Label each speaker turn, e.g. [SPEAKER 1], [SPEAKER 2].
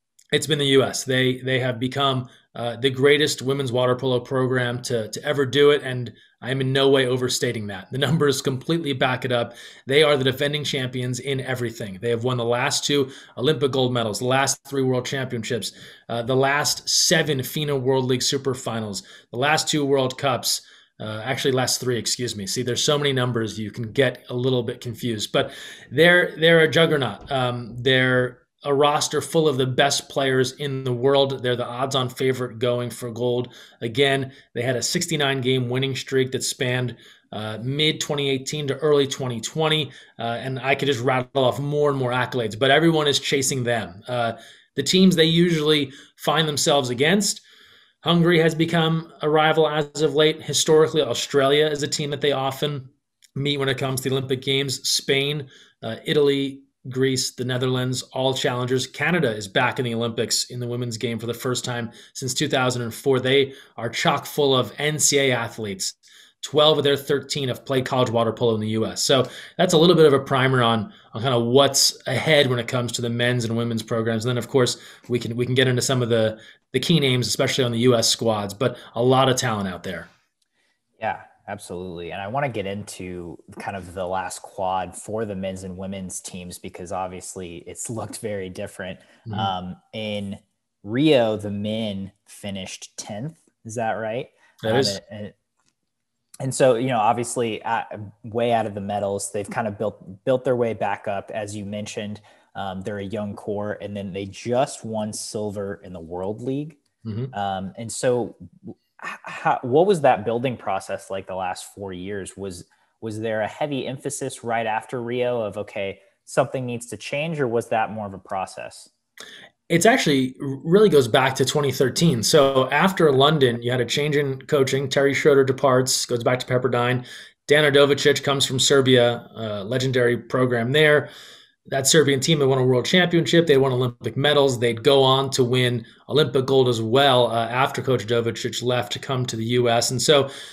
[SPEAKER 1] it's been the U.S. They they have become uh, the greatest women's water polo program to to ever do it, and I am in no way overstating that. The numbers completely back it up. They are the defending champions in everything. They have won the last two Olympic gold medals, the last three World Championships, uh, the last seven FINA World League Super Finals, the last two World Cups. Uh, actually, last three, excuse me. See, there's so many numbers you can get a little bit confused, but they're they're a juggernaut. Um, they're a roster full of the best players in the world. They're the odds on favorite going for gold. Again, they had a 69 game winning streak that spanned uh, mid 2018 to early 2020. Uh, and I could just rattle off more and more accolades, but everyone is chasing them. Uh, the teams they usually find themselves against. Hungary has become a rival as of late. Historically, Australia is a team that they often meet when it comes to the Olympic Games. Spain, uh, Italy, Greece, the Netherlands, all challengers. Canada is back in the Olympics in the women's game for the first time since 2004. They are chock full of NCAA athletes. 12 of their 13 have played college water polo in the US. So that's a little bit of a primer on, on kind of what's ahead when it comes to the men's and women's programs. And then of course we can we can get into some of the the key names, especially on the US squads, but a lot of talent out there.
[SPEAKER 2] Yeah, absolutely. And I want to get into kind of the last quad for the men's and women's teams because obviously it's looked very different. Mm-hmm. Um, in Rio, the men finished 10th. Is that right?
[SPEAKER 1] That um, is.
[SPEAKER 2] And, and so, you know, obviously, at, way out of the medals, they've kind of built built their way back up, as you mentioned. Um, they're a young core, and then they just won silver in the World League. Mm-hmm. Um, and so, how, what was that building process like the last four years? Was was there a heavy emphasis right after Rio of okay, something needs to change, or was that more of a process?
[SPEAKER 1] It's actually really goes back to 2013. So after London, you had a change in coaching. Terry Schroeder departs, goes back to Pepperdine. Dan Udovičić comes from Serbia, legendary program there that Serbian team had won a world championship. They won Olympic medals. They'd go on to win Olympic gold as well uh, after Coach Udovičić left to come to the U.S. And so